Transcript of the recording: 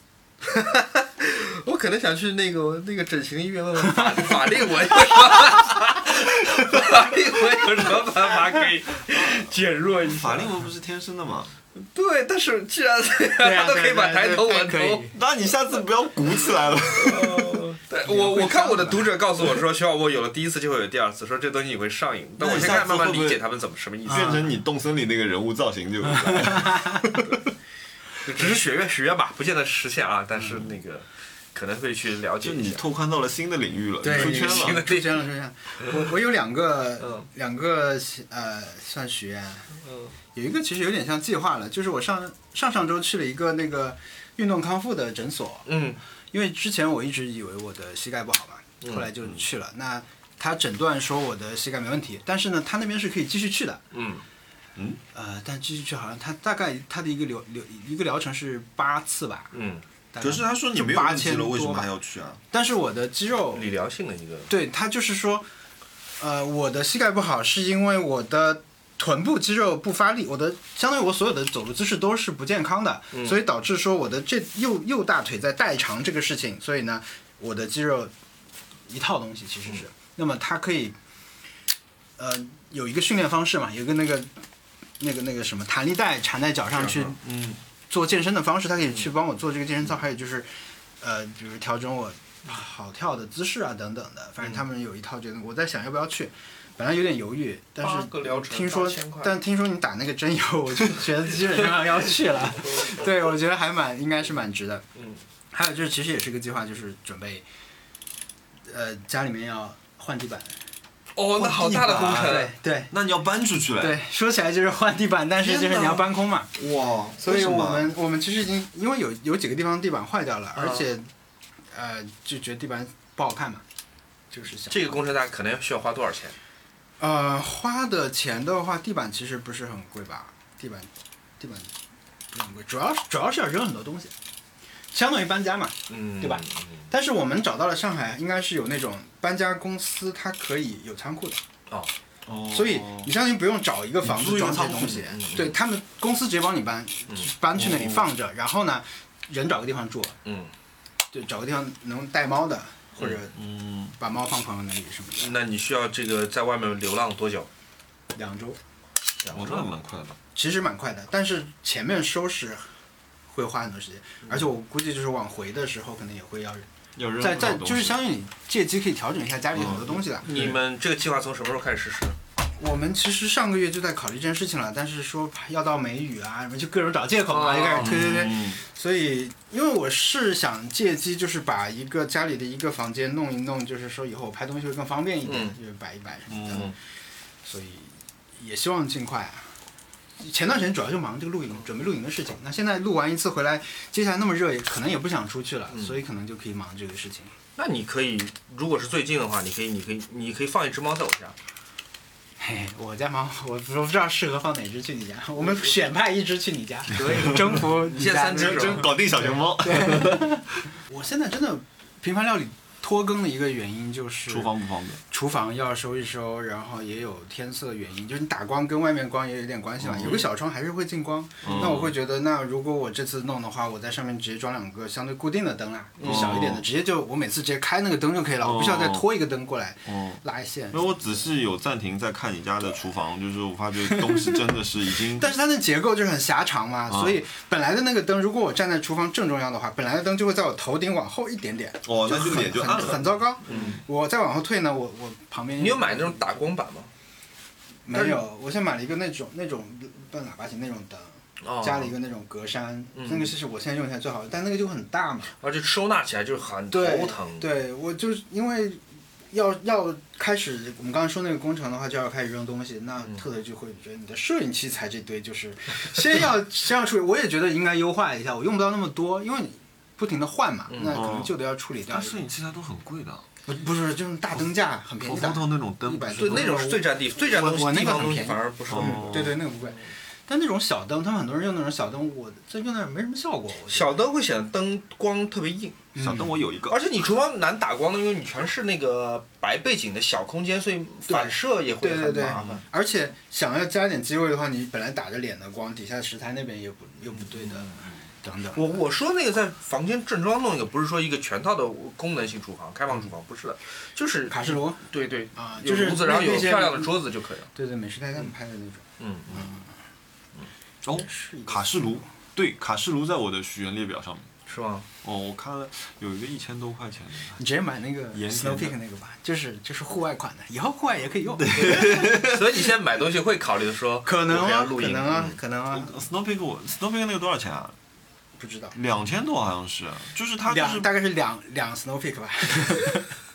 我可能想去那个那个整形医院问问法法令纹有什么，法令纹有什么办法可以减弱一法下？令纹不是天生的吗？对，但是既然这对样，啊他都可以把抬头纹可头以。。 那你下次不要鼓起来了。对啊我我看我的读者告诉我说，徐小波有了第一次就会有第二次，说这东西你会上瘾。但我现在慢慢理解他们怎么什么意思，变成你动森里那个人物造型就可以了。就只是许愿许愿吧，不见得实现啊，但是那个可能会去了解就 一你下。拓宽到了新的领域了， 对，你出圈新了的。出圈了，出圈了。我我有两个嗯，两个呃，算许愿，嗯有一个其实有点像计划了，就是我上上上周去了一个那个运动康复的诊所，嗯因为之前我一直以为我的膝盖不好嗯嘛，后来就去了。那他诊断说我的膝盖没问题，但是呢，他那边是可以继续去的。嗯，呃，但继续去好像他大概他的一个疗疗一个疗程是八次吧。嗯，大概可是他说你没有就问题8000了，为什多么吧还要去啊？但是我的肌肉理疗性的一个。对他就是说，呃，我的膝盖不好是因为我的臀部肌肉不发力，我的相当于我所有的走路姿势都是不健康的，所以导致说我的这右右大腿在代偿这个事情，所以呢，我的肌肉一套东西其实是，那么它可以，呃，有一个训练方式嘛，有一个那个那个那个什么弹力带缠在脚上去嗯，做健身的方式，它可以去帮我做这个健身操，还有就是，呃，比如调整我跑跳的姿势啊等等的，反正嗯他们有一套这个，我在想要不要去。本来有点犹豫，但八个疗是程听说8000块，但听说你打那个针以后，我就觉得基本上要去 了。 对，我觉得还蛮应该是蛮值的。嗯，还有就是，其实也是个计划，就是准备，呃，家里面要换地板，哦，那好大的工对程，对那你要搬出去嘞？对，说起来就是换地板，但是就是你要搬空嘛，哇，所以为什么啊我们我们其实已经因为有有几个地方地板坏掉了，嗯而且呃就觉得地板不好看嘛，就是想这个工程大概可能需要花多少钱？呃花的钱的话，地板其实不是很贵吧，地板地板不是很贵，主要主要是要扔很多东西，相当于搬家嘛，嗯，对吧？但是我们找到了上海，应该是有那种搬家公司，它可以有仓库的，哦所以你相当于不用找一个房你租子一个装这仓些库嗯东西嗯嗯，对他们公司直接帮你搬，搬去那里放着，然后呢，人找个地方住，嗯，就找个地方能带猫的，或者嗯，把猫放朋友那里什么的，那你需要这个在外面流浪多久？两周我这蛮快的。其实蛮快的，但是前面收拾会花很多时间，而且我估计就是往回的时候可能也会要要嗯扔在在很多东西嗯就是相当于你借机可以调整一下家里很多东西的。你们这个计划从什么时候开始实施？我们其实上个月就在考虑这件事情了，但是说要到梅雨啊，什么就各种找借口嘛，哦就开始推推推。嗯所以，因为我是想借机，就是把一个家里的一个房间弄一弄，就是说以后我拍东西会更方便一点，嗯就是摆一摆什么的。嗯，所以也希望尽快啊。前段时间主要就忙这个露营，准备露营的事情。那现在录完一次回来，接下来那么热，也可能也不想出去了，嗯所以可能就可以忙这个事情。那你可以，如果是最近的话，你可以，你可以，你可以放一只猫在我家。嘿嘿，我家忙，我不知道适合放哪只去你家，我们选派一只去你家，可以。征服你现在家三只那种是吧搞定小熊猫，我现在真的频繁料理拖更的一个原因就是 厨房不方便。厨房要收一收，然后也有天色原因，就是你打光跟外面光也有点关系嘛。嗯有个小窗还是会进光，嗯那我会觉得，那如果我这次弄的话，我在上面直接装两个相对固定的灯啦，啊哦小一点的，直接就我每次直接开那个灯就可以了，哦我不需要再拖一个灯过来哦，拉一线因为。我仔细有暂停在看你家的厨房，就是我发觉东西真的是已经但是它的结构就是很狭长嘛，哦所以本来的那个灯，如果我站在厨房正中央的话，本来的灯就会在我头顶往后一点点，哦，那就脸就很暗很了。嗯糟糕。我再往后退呢，我我旁边你有买那种打光板吗？但没是有，我先买了一个那种那种半喇叭型那种灯，哦加了一个那种格栅，嗯那个是我现在用起来最好的，但那个就很大嘛，而且收纳起来就是很对头疼。，对，我就是因为要要开始我们刚刚说那个工程的话，就要开始扔东西，那嗯特特就会觉得你的摄影器材这堆就是 先要先要处理，我也觉得应该优化一下，我用不到那么多，因为你不停的换嘛，嗯那可哦能旧的要处理掉但。摄影器材都很贵的，啊不不是，就是大灯架很便普宜的通，的那种灯不是对，都那种是最占地，最占东西我那地个方很东西便宜嗯反而不是很哦对对，那个不贵。但那种小灯，他们很多人用那种小灯，我这用那没什么效果。我觉得小灯会显得灯光特别硬，小灯我有一个，而且你厨房难打光的，因为你全是那个白背景的小空间，所以反射也会对对很对麻烦。而且想要加点机会的话，你本来打着脸的光，底下食材那边也不又不对的，嗯等等。我我说那个在房间正装弄一个，不是说一个全套的功能性厨房、开放厨嗯房，不是的，就是卡式炉对对，啊，有就是炉子，然后有那些漂亮的桌子就可以了。对对，美食台他们拍的那种。嗯，哦，是一个卡式炉，对，卡式炉在我的许愿列表上面。是 吗？哦，我看了有一个一千多块钱的，你直接买那个盐 Snow 田 Peak 那个吧，就是就是户外款的，以后户外也可以用。所以你现在买东西会考虑说，可能我要嗯啊，露可营能啊，可能啊， Snow Peak 呃我 Snow Peak 那个多少钱啊？不知道。两千多好像是，就是它就两是大概是两两 Snow Peak 吧。